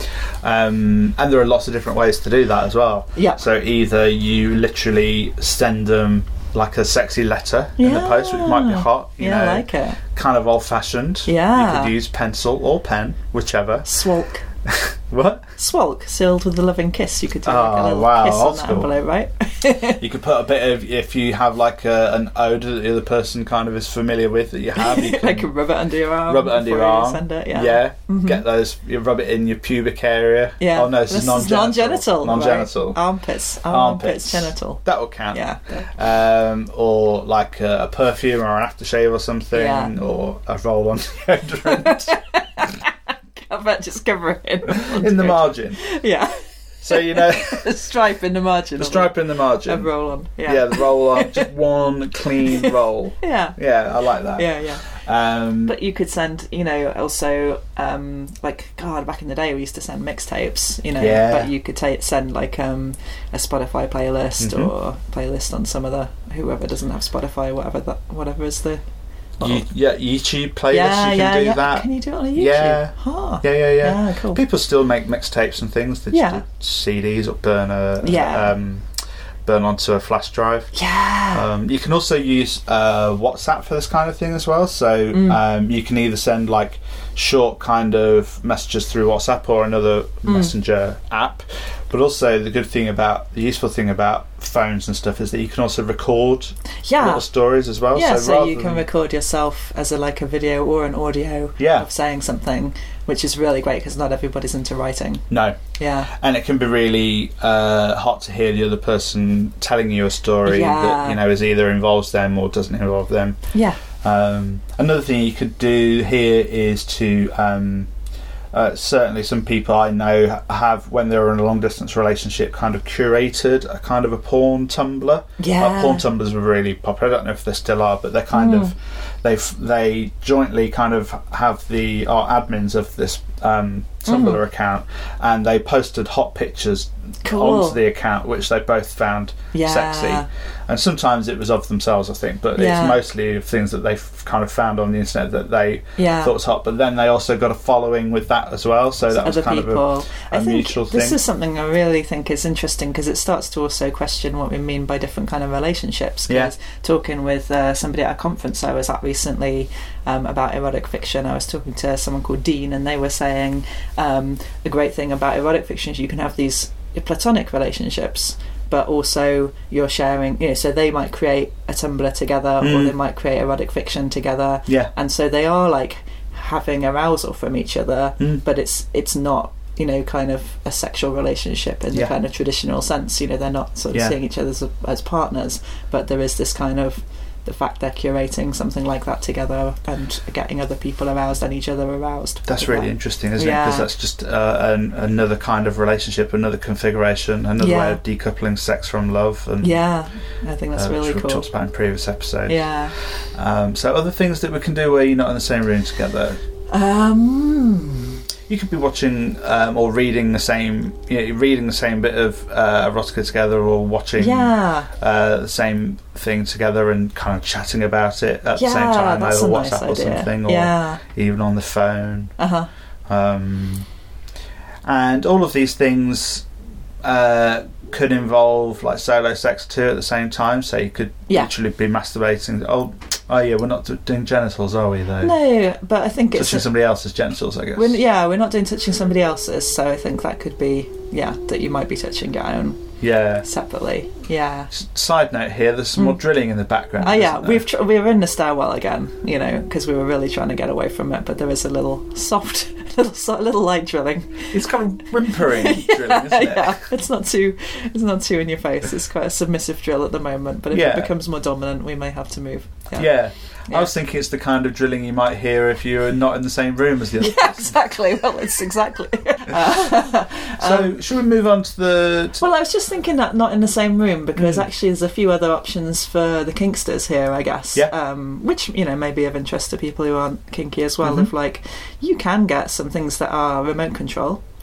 Um, and there are lots of different ways to do that as well. Yeah. So either you literally send them like a sexy letter in the post, which might be Yeah. hot, you yeah, know, I like it. kind of old fashioned. Yeah. You could use pencil or pen, whichever. Swalk. What? Swalk, sealed with a loving kiss. You could do like Oh, a little wow, kiss on old that school. envelope, right? You could put a bit of if you have like a, an odor that the other person kind of is familiar with that you have. You can like rub it under your arm. rub it under your before you arm. Send it. Yeah. Mhm. Get those. You rub it in your pubic area. Yeah. Oh no, this, is non-genital. non-genital. Non-genital. Right? Armpits. Armpits. Armpits. Genital. That will count. Yeah. um, or like a, a perfume or an aftershave or something, Yeah. or a roll-on deodorant I bet just cover it in, in the margin. Yeah. So you know, A stripe in the margin. the stripe in the margin. A roll on. yeah. Yeah. the roll-on, just one clean roll. yeah. Yeah, I like that. Yeah, yeah. Um, But you could send, you know, also, um, like, God, back in the day we used to send mixtapes, you know, Yeah. but you could ta send, like, um, a Spotify playlist Mhm. or playlist on some of the, whoever doesn't have Spotify, whatever that, whatever is the. you, yeah, YouTube playlist. yeah, Oh, you can yeah, do yeah. that. Can you do it on a YouTube? Yeah. Huh. Yeah, yeah, yeah. Yeah, cool. People still make mixtapes and things. They just Yeah. do CDs or burn a, Yeah. um, burn onto a flash drive. Yeah. Um, you can also use uh, WhatsApp for this kind of thing as well. So Mm. um, you can either send like short kind of messages through WhatsApp or another Mm. messenger app. But also the good thing about the useful thing about phones and stuff is that you can also record yeah. little stories as uh, well. Yeah, so, rather you can than- record yourself as a like a video or an audio Yeah. of saying something, which is really great because not everybody's into writing. no, Yeah, and it can be really uh, hot to hear the other person telling you a story that Yeah. you know is either involves them or doesn't involve them. yeah, Um, another thing you could do here is to um, uh, certainly some people I know ha- have when they're in a long distance relationship kind of curated a kind of a porn Tumblr. yeah. Hmm. Uh, porn tumblers were really popular. I don't know if they still are, but they're kind of they have they jointly kind of have the are admins of this um, Tumblr Hmm. account, and they posted hot pictures Cool. onto the account, which they both found Yeah. sexy. And sometimes it was of themselves, I think, but Yeah. it's mostly of things that they have kind of found on the internet that they Yeah. thought was hot. But then they also got a following with that as well, so that was other kind people. of a, I a think mutual this thing. is something I really think is interesting because it starts to also question what we mean by different kind of relationships. 'Cause Yeah. Talking with uh, somebody at a conference I was at recently um, about erotic fiction, I was talking to someone called Dean, and they were saying um, the great thing about erotic fiction is you can have these platonic relationships. But also, you're sharing, you know, so they might create a Tumblr together or Mm. they might create erotic fiction together yeah, and so they are like having arousal from each other Mm. but it's it's not you know kind of a sexual relationship in Yeah. the kind of traditional sense you know they're not sort of Yeah. seeing each other as, as partners but there is this kind of the fact they're curating something like that together and getting other people aroused and each other aroused That's as really well. interesting, isn't it? Because Yeah. that's just uh, an, another kind of relationship, another configuration, another Yeah. way of decoupling sex from love, and yeah i think that's uh, really which we cool talked about in previous episodes. yeah Um, so other things that we can do where you're not in the same room together. um You could be watching um, or reading the same, you know, reading the same bit of uh, erotica together, or watching yeah uh, the same thing together, and kind of chatting about it at the same yeah time that's over a WhatsApp nice or idea something, or yeah even on the phone. uh-huh Um, and all of these things uh, could involve like solo sex too at the same time. So you could Yeah. literally be masturbating. Oh, oh yeah, we're not do- doing genitals, are we? Though no but i think it's touching somebody else's genitals, I guess. We're, yeah, we're not doing touching somebody else's, so I think that could be yeah that you might be touching your own yeah. separately. Yeah. S- Side note here: there's some more Mm. drilling in the background. Oh yeah, isn't there? we've tr- we were in the stairwell again, you know, because we were really trying to get away from it. But there is a little soft, little so- little light drilling. it's kind of whimpering drilling, isn't it? yeah, it's not too it's not too in your face. It's quite a submissive drill at the moment. But if Yeah. it becomes more dominant, we may have to move. Yeah. I was thinking it's the kind of drilling you might hear if you're not in the same room as the other. Yeah, exactly. Well, it's exactly. Uh, So, should we move on to the? To well, I was just thinking that not in the same room because Mm. actually there's a few other options for the kinksters here, I guess. Yeah. Um, which you know may be of interest to people who aren't kinky as well. Mhm. If like you can get some things that are remote control.